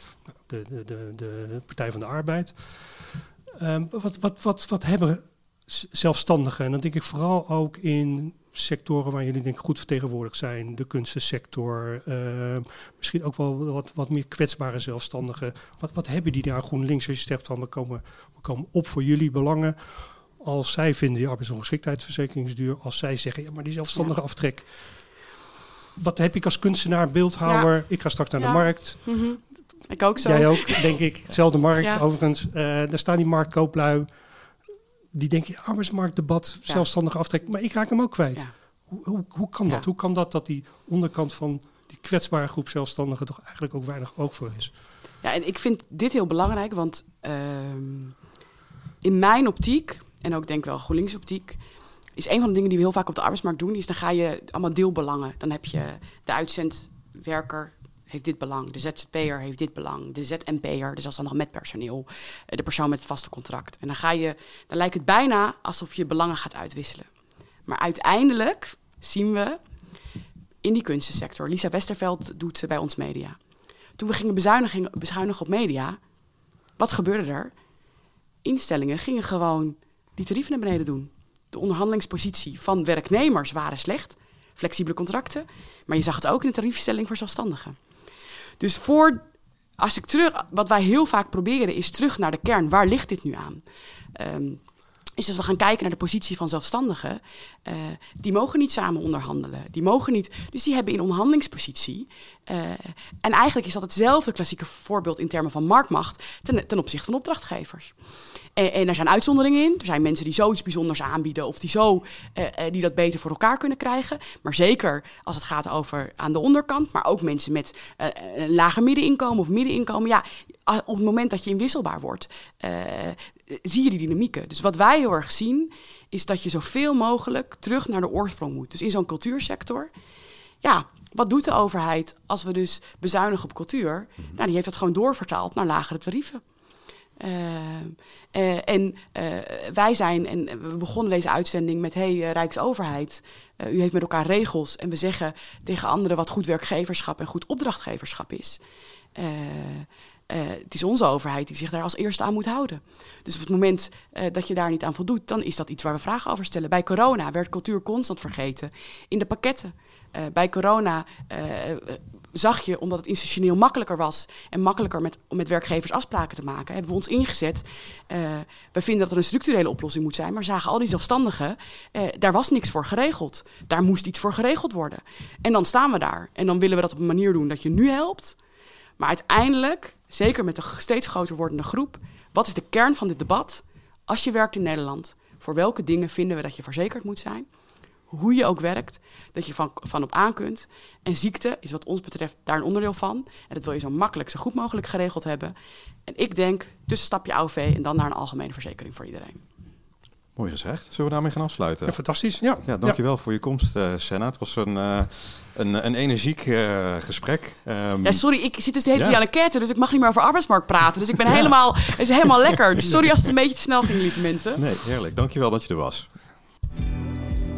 de, de, de, Partij van de Arbeid. Um, wat, wat, wat, wat hebben zelfstandigen? En dan denk ik vooral ook in sectoren waar jullie denk ik goed vertegenwoordigd zijn. De kunstensector, uh, misschien ook wel wat, wat meer kwetsbare zelfstandigen. Wat, wat hebben die daar GroenLinks als je zegt van we komen, we komen op voor jullie belangen. Als zij vinden die arbeidsongeschiktheidsverzekering is duur, als zij zeggen ja maar die zelfstandige ja. aftrek. Wat heb ik als kunstenaar, beeldhouwer? Ja. Ik ga straks naar ja. de markt. Mm -hmm. Ik ook zo. Jij ook, denk ik. Zelfde markt overigens. Uh, daar staan die marktkooplui die denken, arbeidsmarktdebat, ja. zelfstandig aftrek, maar ik raak hem ook kwijt. Ja. Hoe, hoe, hoe, kan dat? Hoe kan dat dat die onderkant van die kwetsbare groep zelfstandigen toch eigenlijk ook weinig oog voor is? Ja, en ik vind dit heel belangrijk, want uh, in mijn optiek, en ook denk wel GroenLinks optiek, is een van de dingen die we heel vaak op de arbeidsmarkt doen, is dan ga je allemaal deelbelangen. Dan heb je de uitzendwerker, heeft dit belang. De ZZP'er heeft dit belang. De ZMP'er, de zelfstandige met personeel. De persoon met het vaste contract. En dan, ga je, dan lijkt het bijna alsof je belangen gaat uitwisselen. Maar uiteindelijk zien we in die kunstensector... Lisa Westerveld doet ze bij ons media. Toen we gingen bezuinigen, bezuinigen op media... wat gebeurde er? Instellingen gingen gewoon die tarieven naar beneden doen. De onderhandelingspositie van werknemers waren slecht flexibele contracten. Maar je zag het ook in de tariefstelling voor zelfstandigen. Dus voor, als ik terug, wat wij heel vaak proberen is terug naar de kern. Waar ligt dit nu aan? Um, is als we gaan kijken naar de positie van zelfstandigen, uh, die mogen niet samen onderhandelen. Die mogen niet, dus die hebben in onderhandelingspositie. Uh, en eigenlijk is dat hetzelfde klassieke voorbeeld in termen van marktmacht ten, opzichte van opdrachtgevers. En, en er zijn uitzonderingen in. Er zijn mensen die zoiets bijzonders aanbieden of die, zo, uh, die dat beter voor elkaar kunnen krijgen. Maar zeker als het gaat over aan de onderkant, maar ook mensen met een lager middeninkomen of middeninkomen. Ja, op het moment dat je inwisselbaar wordt, eh, zie je die dynamieken. Dus wat wij heel erg zien, is dat je zoveel mogelijk terug naar de oorsprong moet. Dus in zo'n cultuursector, ja, wat doet de overheid als we dus bezuinigen op cultuur? Mhm. Nou, die heeft dat gewoon doorvertaald naar lagere tarieven. Uh, uh, en uh, wij zijn, en we begonnen deze uitzending met: hey, Rijksoverheid, u heeft met elkaar regels. En we zeggen tegen anderen wat goed werkgeverschap en goed opdrachtgeverschap is. Het is onze overheid die zich daar als eerste aan moet houden. Dus op het moment dat je daar niet aan voldoet, dan is dat iets waar we vragen over stellen. Bij corona werd cultuur constant vergeten in de pakketten. bij corona zag je, omdat het institutioneel makkelijker was en makkelijker met, om met werkgevers afspraken te maken, hebben we ons ingezet. We vinden dat er een structurele oplossing moet zijn, maar zagen al die zelfstandigen, daar was niks voor geregeld. Daar moest iets voor geregeld worden. En dan staan we daar en dan willen we dat op een manier doen dat je nu helpt. Maar uiteindelijk, zeker met een steeds groter wordende groep, wat is de kern van dit debat? Als je werkt in Nederland, voor welke dingen vinden we dat je verzekerd moet zijn? Hoe je ook werkt, dat je van, van op aan kunt. En ziekte is wat ons betreft daar een onderdeel van. En dat wil je zo makkelijk, zo goed mogelijk geregeld hebben. En ik denk tussenstapje AOV en dan naar een algemene verzekering voor iedereen. Mooi gezegd. Zullen we daarmee gaan afsluiten? Ja, fantastisch. Ja, ja dankjewel ja. voor je komst, uh, Senna. Het was een, uh, een, een energiek uh, gesprek. Um, ja, sorry, ik zit dus de hele tijd ja. aan de ketten, dus ik mag niet meer over arbeidsmarkt praten. Dus ik ben helemaal, het is helemaal lekker. Dus sorry als het een beetje te snel ging, lieve mensen. Nee, heerlijk. Dankjewel dat je er was.